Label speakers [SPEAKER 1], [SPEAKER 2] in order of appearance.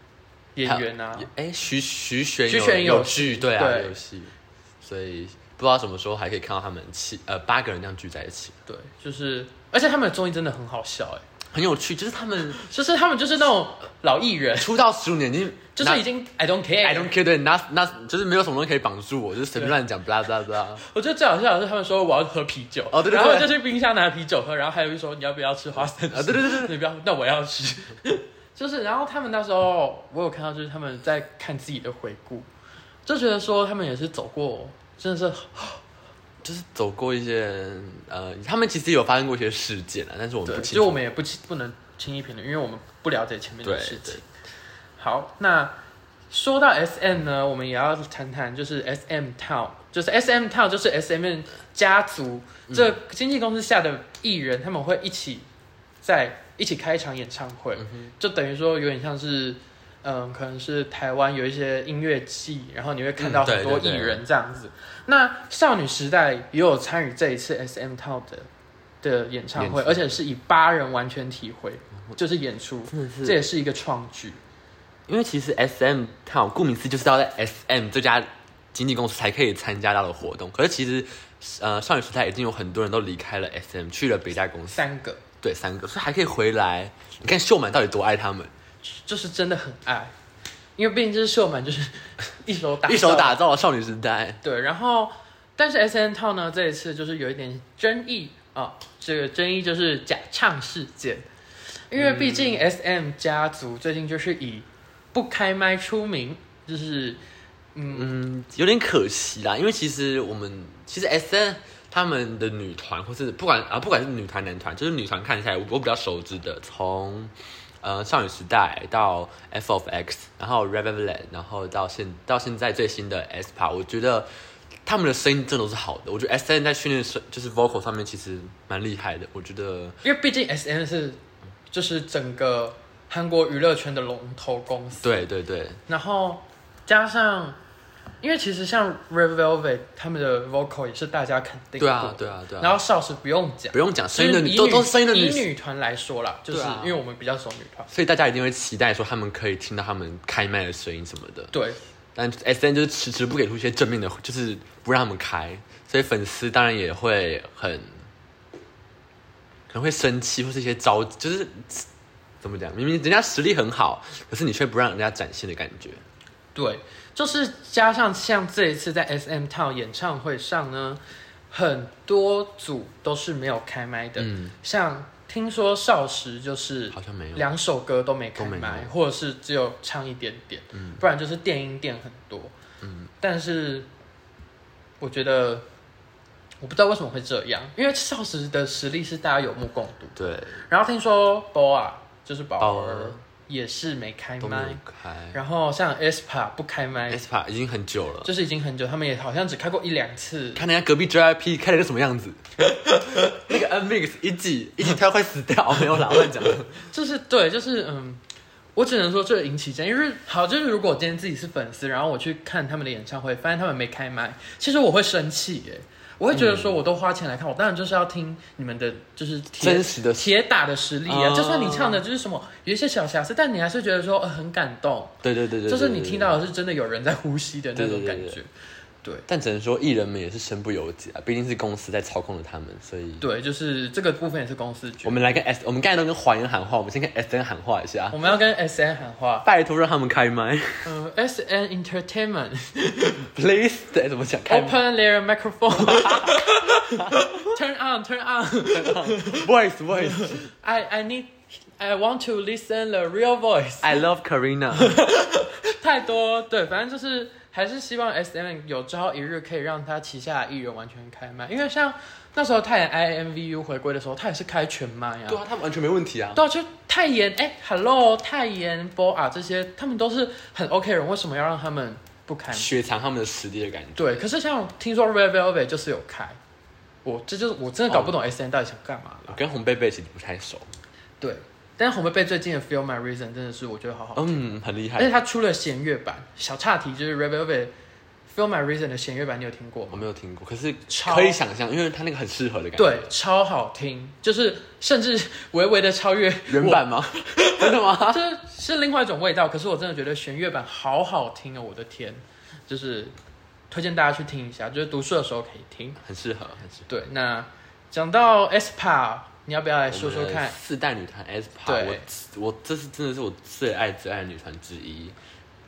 [SPEAKER 1] 演员啊，
[SPEAKER 2] 哎，徐徐玄
[SPEAKER 1] 徐玄有
[SPEAKER 2] 有剧，对啊，
[SPEAKER 1] 对
[SPEAKER 2] 有戏，所以不知道什么时候还可以看到他们七呃八个人这样聚在一起，
[SPEAKER 1] 对，就是而且他们的综艺真的很好笑哎、
[SPEAKER 2] 很有趣。就是他们
[SPEAKER 1] 就是他们就是那种老艺人，
[SPEAKER 2] 出道十五年，已经
[SPEAKER 1] 就是已经 I don't care
[SPEAKER 2] I don't care，对，那那就是没有什么东西可以绑住我，就是随便乱讲，blah blah blah。
[SPEAKER 1] 我觉得最好笑的是他们说我要喝啤酒，
[SPEAKER 2] 哦对对对
[SPEAKER 1] 然后就去冰箱拿啤酒喝，然后还有一说你要不要吃花生啊
[SPEAKER 2] 啊对对对对，
[SPEAKER 1] 你不要，那我要吃， 就是然后他们那时候我有看到就是他们在看自己的回顾，就觉得说他们也是走过，真的是
[SPEAKER 2] 就是走过一些呃，他们其实有发生过一些事件啊，但是我们
[SPEAKER 1] 对，
[SPEAKER 2] 不
[SPEAKER 1] 其
[SPEAKER 2] 清
[SPEAKER 1] 实
[SPEAKER 2] 楚。
[SPEAKER 1] 我们也不轻不能轻易评论，因为我们不了解前面的
[SPEAKER 2] 对
[SPEAKER 1] 事情
[SPEAKER 2] 对。
[SPEAKER 1] 好，那说到 S M 呢，我们也要谈谈，就是 S M Town，就是 S M Town，就是 S M 家族、
[SPEAKER 2] 嗯
[SPEAKER 1] 这经纪公司下的艺人，他们会一起在一起开一场演唱会，
[SPEAKER 2] 嗯
[SPEAKER 1] 就等于说有点像是。嗯，可能是台湾有一些音乐季，然后你会看
[SPEAKER 2] 嗯
[SPEAKER 1] 到
[SPEAKER 2] 对
[SPEAKER 1] 很多艺
[SPEAKER 2] 对对
[SPEAKER 1] 人这样子。那少女时代也有参与这一次 S M Town 的的演唱会，
[SPEAKER 2] 演出
[SPEAKER 1] 而且是以八人完全体会，就是演出，
[SPEAKER 2] 嗯真的是
[SPEAKER 1] 这也是一个创举。
[SPEAKER 2] 因为其实 S M 它有顾名思义就是要在 S M 这家经纪公司才可以参加到的活动，可是其实呃少女时代已经有很多人都离开了 S M 去了别家公司，
[SPEAKER 1] 三个
[SPEAKER 2] 对，三个，所以还可以回来。你看秀满到底多爱他们，
[SPEAKER 1] 就是真的很爱，因为毕竟这是秀满，就是 一手打造
[SPEAKER 2] 一手打造了少女时代。
[SPEAKER 1] 对，然后但是 S N 套呢这一次就是有一点争议啊、这个争议就是假唱事件，因为毕
[SPEAKER 2] 嗯
[SPEAKER 1] 竟 S M 家族最近就是以不开麦出名，就是
[SPEAKER 2] 嗯，有点可惜啦，因为其实我们其实 S N 他们的女团，或是不管啊，不管是女团男团，就是女团看起来我我比较熟知的，从呃少女时代到 F of X，然后 r e v e l a n 然后到现到现在最新的 S p a 我觉得他们的声音真的都是好的。我觉得 S N 在训练声就是 vocal 上面其实蛮厉害的，我觉得
[SPEAKER 1] 因为毕竟 S N 是就是整个韩国娱乐圈的龙头公司，
[SPEAKER 2] 对对对，
[SPEAKER 1] 然后加上，因为其实像 Red Velvet 他们的 vocal 也是大家肯定的
[SPEAKER 2] 对啊对啊对啊
[SPEAKER 1] 然后少时不用讲，
[SPEAKER 2] 不用讲
[SPEAKER 1] 就
[SPEAKER 2] 声
[SPEAKER 1] 是
[SPEAKER 2] 音的
[SPEAKER 1] 以
[SPEAKER 2] 女都都是声音的
[SPEAKER 1] 以
[SPEAKER 2] 女
[SPEAKER 1] 女团来说啦，就是
[SPEAKER 2] 对啊
[SPEAKER 1] 因为我们比较熟女团，
[SPEAKER 2] 所以大家一定会期待说他们可以听到他们开麦的声音什么的。
[SPEAKER 1] 对，
[SPEAKER 2] 但 S N 就是迟迟不给出一些正面的，就是不让他们开，所以粉丝当然也会很可能会生气，或是一些着，就是怎么讲？明明人家实力很好，可是你却不让人家展现的感觉。
[SPEAKER 1] 对，就是加上像这一次在 S M Town 演唱会上呢，很多组都是没有开麦的，
[SPEAKER 2] 嗯，
[SPEAKER 1] 像听说少时就是
[SPEAKER 2] 好像没有。
[SPEAKER 1] 两首歌都没开
[SPEAKER 2] 都没
[SPEAKER 1] 麦
[SPEAKER 2] 有，
[SPEAKER 1] 或者是只有唱一点点，
[SPEAKER 2] 嗯
[SPEAKER 1] 不然就是电音店很多。
[SPEAKER 2] 嗯
[SPEAKER 1] 但是我觉得我不知道为什么会这样，因为少时的实力是大家有目共睹。
[SPEAKER 2] 对，
[SPEAKER 1] 然后听说 BOA 就是宝
[SPEAKER 2] 嗯宝
[SPEAKER 1] 儿
[SPEAKER 2] 儿
[SPEAKER 1] 也是没开
[SPEAKER 2] 都没
[SPEAKER 1] 麦
[SPEAKER 2] 有，开。
[SPEAKER 1] 然后像 ESPA 不开麦，
[SPEAKER 2] SPA 已经很久了，
[SPEAKER 1] 就是已经很久，他们也好像只开过一两次。
[SPEAKER 2] 看人家隔壁 JYP 开的个什么样子， 那个 N Mix 一挤一挤跳快死掉，没有啦，乱讲。
[SPEAKER 1] 就是对，就是嗯，我只能说这引起争议。因为好，就是如果我今天自己是粉丝，然后我去看他们的演唱会，发现他们没开麦，其实我会生气耶。我会觉得
[SPEAKER 2] 嗯
[SPEAKER 1] 说，我都花钱来看，我当然就是要听你们的，就是铁
[SPEAKER 2] 真实的
[SPEAKER 1] 铁打的实力啊。
[SPEAKER 2] 哦
[SPEAKER 1] 就算你唱的就是什么有一些小瑕疵，但你还是觉得说，呃，很感动，
[SPEAKER 2] 对对对对，对
[SPEAKER 1] 就是你听，到的是真的有人在呼吸的那种感
[SPEAKER 2] 对对对
[SPEAKER 1] 觉。对
[SPEAKER 2] 对但只能说艺人们也是身不由己啊，毕竟是公司在操控着他们，所以
[SPEAKER 1] 对，就是这个部分也是公司决
[SPEAKER 2] 我。们来跟 S，我们刚才都跟华研喊话，我们先跟 S N 喊话一下
[SPEAKER 1] 我，们要跟 S N 喊话，
[SPEAKER 2] 拜托让他们开麦
[SPEAKER 1] 嗯，S N Entertainment。
[SPEAKER 2] ，Please，对，怎么讲？开 麦
[SPEAKER 1] Open their microphone. turn on, turn on.
[SPEAKER 2] voice voice。
[SPEAKER 1] I I need. I want to listen the real voice.
[SPEAKER 2] I love Karina，
[SPEAKER 1] 太多对，反正就是还是希望 S M 有朝一日可以让他旗下的艺人完全开麦，因为像那时候泰妍 I M V U 回归的时候，他也是开全麦啊。
[SPEAKER 2] 对啊，他们完全没问题啊。
[SPEAKER 1] 对啊，就泰妍哎、h e l l o 泰妍 Bo 啊这些，他们都是很 OK 的人，为什么要让他们不开麦？
[SPEAKER 2] 雪藏他们的实力的感觉。
[SPEAKER 1] 对，可是像听说 Red Velvet 就是有开，我这就是我真的搞
[SPEAKER 2] 哦
[SPEAKER 1] 不懂 S M 到底想干嘛了
[SPEAKER 2] 我。跟红贝贝其实不太熟，
[SPEAKER 1] 对，但是红贝贝最近的《Feel My Reason》真的是我觉得好好，
[SPEAKER 2] 嗯，很厉
[SPEAKER 1] 而且
[SPEAKER 2] 害。
[SPEAKER 1] 他出了弦乐版。小岔题就是 Red Velvet《Feel My Reason》的弦乐版，你有听过
[SPEAKER 2] 我
[SPEAKER 1] 吗？
[SPEAKER 2] 没有听过，可是
[SPEAKER 1] 超
[SPEAKER 2] 可以想象，因为他那个很适合的感觉。
[SPEAKER 1] 对，，超好听，就是甚至微微的超越
[SPEAKER 2] 原版吗？ 真的吗？
[SPEAKER 1] 我，这是另外一种味道。可是我真的觉得弦乐版好好听哦，我的天，就是推荐大家去听一下，就是读书的时候可以听。
[SPEAKER 2] 很适合，很适合。
[SPEAKER 1] 对，那讲到 SPA，你要不要来说说
[SPEAKER 2] 我们的
[SPEAKER 1] 看？
[SPEAKER 2] 四代女团 S p a 我
[SPEAKER 1] 对
[SPEAKER 2] 我这是真的是我最爱最爱的女团之一。